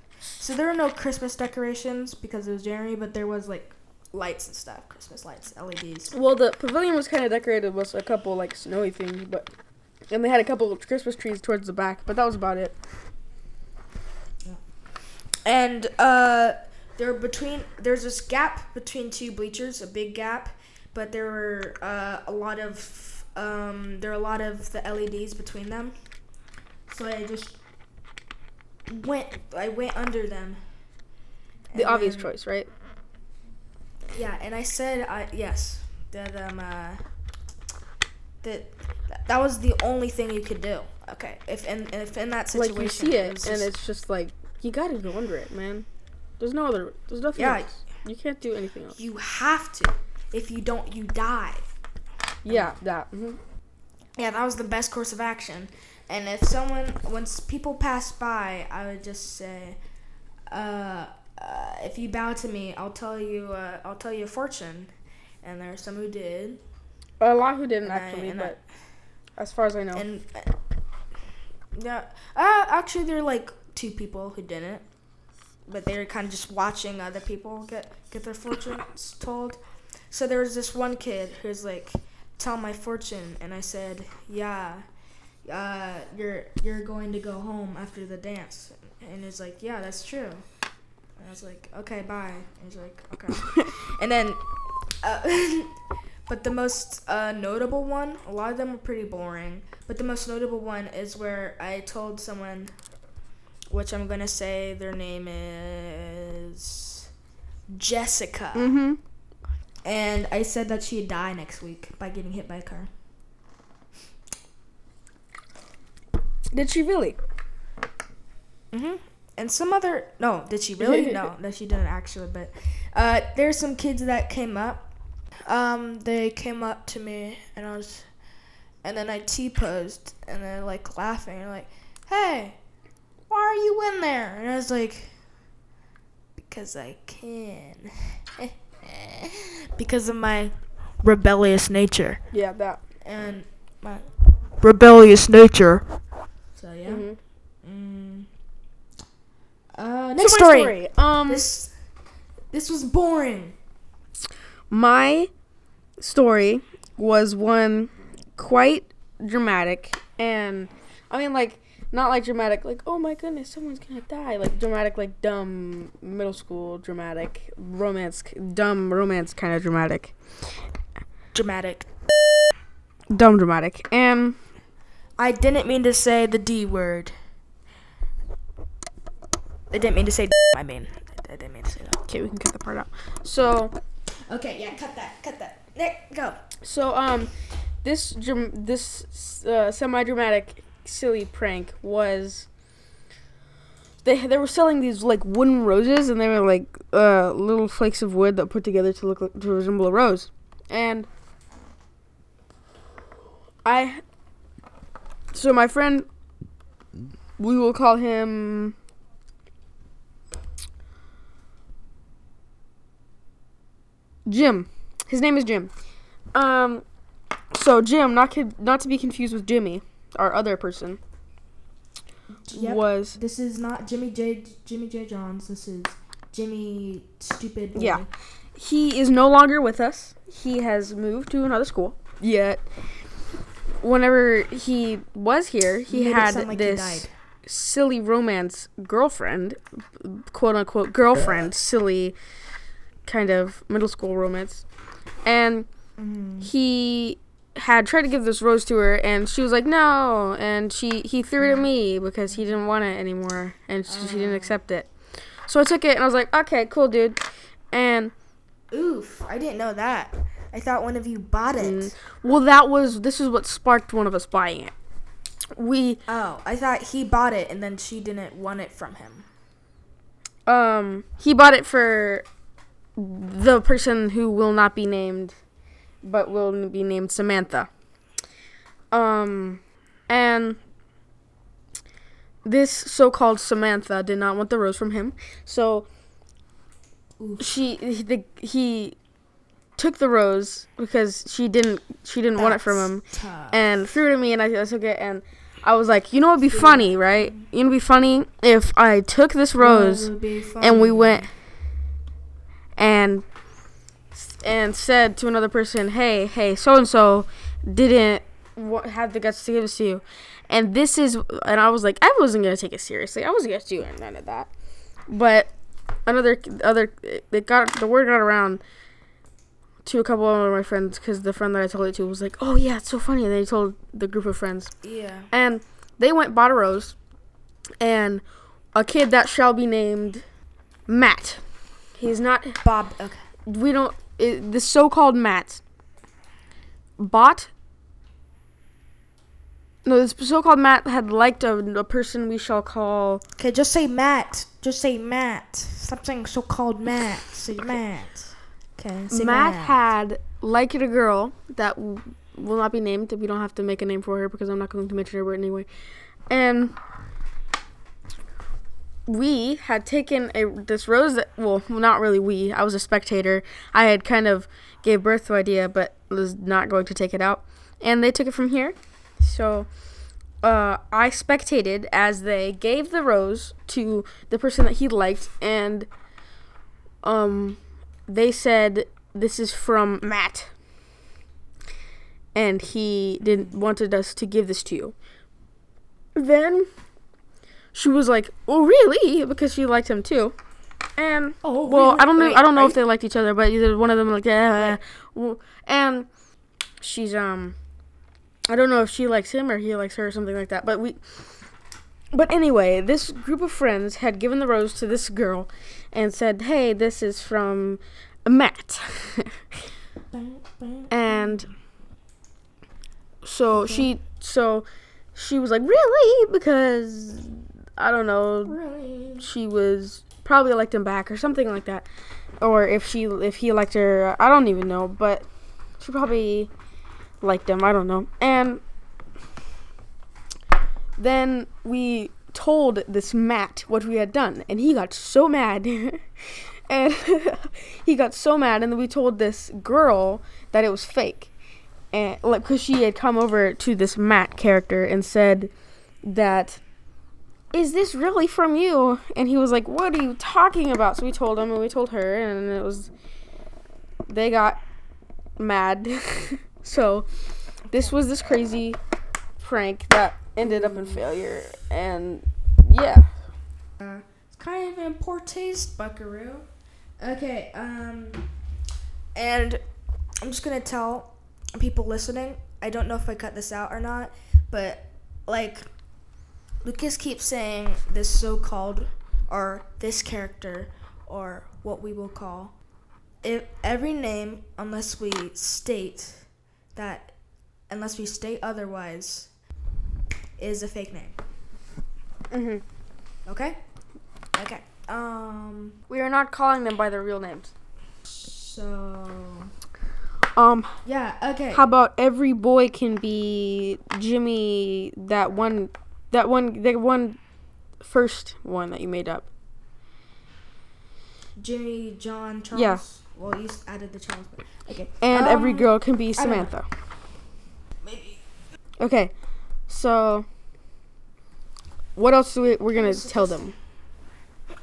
So there were no Christmas decorations because it was January, but there was like lights and stuff, Christmas lights, E LEDs. Well, the pavilion was kind of decorated with a couple like snowy things, but and they had a couple of Christmas trees towards the back, but that was about it. And uh, there were between there's this gap between two bleachers, a big gap, but there were uh, a lot of um, there were a lot of the LEDs between them. So I just went I went under them. The And obvious then- choice, right? Yeah, and I said I yes that um uh, that that was the only thing you could do. Okay, if in if in that situation Like you see it, was and just- it's just like you gotta go under it, man. There's no other. There's nothing. Yeah. Else. You can't do anything else. you have to. If you don't, you die. Yeah, that. mhm. Yeah, that was the best course of action. And if someone, once people passed by, I would just say, uh, uh, "If you bow to me, I'll tell you, uh, I'll tell you a fortune." And there were some who did, A lot who didn't And I- actually, and I- but as far as I know, and uh, yeah, uh, actually, there were like two people who didn't, but they were kind of just watching other people get get their fortunes told. So there was this one kid who's like, "Tell my fortune," and I said, "Yeah." uh, you're you're going to go home after the dance, and it's like, yeah, that's true. And I was like, okay, bye. And he's like, okay. and then, uh, but the most uh, notable one, a lot of them were pretty boring, but the most notable one is where I told someone, which I'm gonna say their name is Jessica, mm-hmm. and I said that she'd die next week by getting hit by a car. did she really? hmm And some other no, did she really? no, no, she didn't actually. But uh, there's some kids that came up. Um, they came up to me, and I was, and then I T posed, and they're like laughing, and like, "Hey, why are you in there?" And I was like, "Because I can, because of my rebellious nature Yeah, that. and my rebellious nature. so yeah." Mhm. Mm. Uh, So next my story. Um, This this was boring. my story was one quite dramatic and i mean like not like dramatic like oh my goodness someone's gonna die like dramatic like dumb middle school dramatic romance dumb romance kind of dramatic Dramatic. dumb dramatic and I didn't mean to say the D word. I didn't mean to say. D- I mean, I didn't mean to say that. okay we can cut the part out so Okay, yeah, cut that, cut that. Nick, go. So um, this dram- this uh, semi-dramatic silly prank was they they were selling these like wooden roses and they were like uh, little flakes of wood that put together to look like, to resemble a rose, and I so my friend we will call him. Jim. His name is Jim. Um, so Jim, not kid, not to be confused with Jimmy, our other person, was This is not Jimmy J. Jimmy J. Johns. This is Jimmy Stupid. Yeah. he is no longer with us. He has moved to another school. Yet, whenever he was here, he had this silly romance girlfriend, quote unquote girlfriend, silly kind of middle school romance, and he had tried to give this rose to her and she was like no and she he threw it at me because he didn't want it anymore and she, she didn't accept it so i took it and i was like okay cool dude and Oof! I didn't know that. I thought one of you bought it. well that was this is what sparked one of us buying it we Oh, I thought he bought it and then she didn't want it from him. um he bought it for the person who will not be named but will be named Samantha um and this so-called Samantha did not want the rose from him so she the, he took the rose because she didn't she didn't want it from That's him tough. and threw it at me, and I, I took it, and I was like, you know, it'd be funny, right? You know, it'd be funny if I took this rose Would be fun. and we went and and said to another person, hey, hey, so and so didn't wa- have the guts to give this to you, and this is, and I was like, I wasn't gonna take it seriously. I wasn't gonna do none of that, but another other it got the word got around to a couple of my friends because the friend that I told it to was like, "Oh yeah, it's so funny," and they told the group of friends, Yeah. and they went bought a rose, and a kid that shall be named Matt. He's not Bob. Okay. we don't it, the so-called Matt bought no this so-called Matt had liked a, a person we shall call Okay, just say Matt. Just say Matt. Stop saying so-called Matt. Say Matt. Okay. Say Matt had liked a girl that w- will not be named we don't have to make a name for her because I'm not going to mention her anyway and we had taken a this rose that well not really we I was a spectator I had kind of gave birth to idea but was not going to take it out and they took it from here so uh, I spectated as they gave the rose to the person that he liked and um they said this is from Matt and he didn't wanted us to give this to you then she was like, "Oh, really?" Because she liked him too. And Oh, well, wait, I don't know. wait, I don't know if right? they liked each other, but either one of them like, yeah. And she's um, I don't know if she likes him or he likes her or something like that. But we, but anyway, this group of friends had given the rose to this girl, and said, "Hey, this is from Matt." and so she so she was like really because i don't know she was probably liked him back or something like that or if she if he liked her i don't even know but she probably liked him i don't know and then we told this matt what we had done and he got so mad and he got so mad and then we told this girl that it was fake and like because she had come over to this matt character and said that is this really from you? And he was like, What are you talking about? So we told him and we told her, and it was. They got mad. so this was this crazy prank that ended up in failure. And yeah. It's kind of in poor taste, Buckaroo. Okay. Um. And I'm just gonna tell people listening. I don't know if I cut this out or not, but like, Lucas keeps saying this so-called or this character or what we will call if every name unless we state that unless we state otherwise is a fake name. Mhm. Okay? Okay. Um We are not calling them by their real names. so Um, yeah, okay. how about every boy can be Jimmy? That one, that one, that one first one that you made up. Jimmy, John, Charles. Yeah. Well, you s- added the Charles. But, okay. And every Um, girl can be I don't know. Samantha. Maybe. Okay, so what else do we, we're gonna tell them?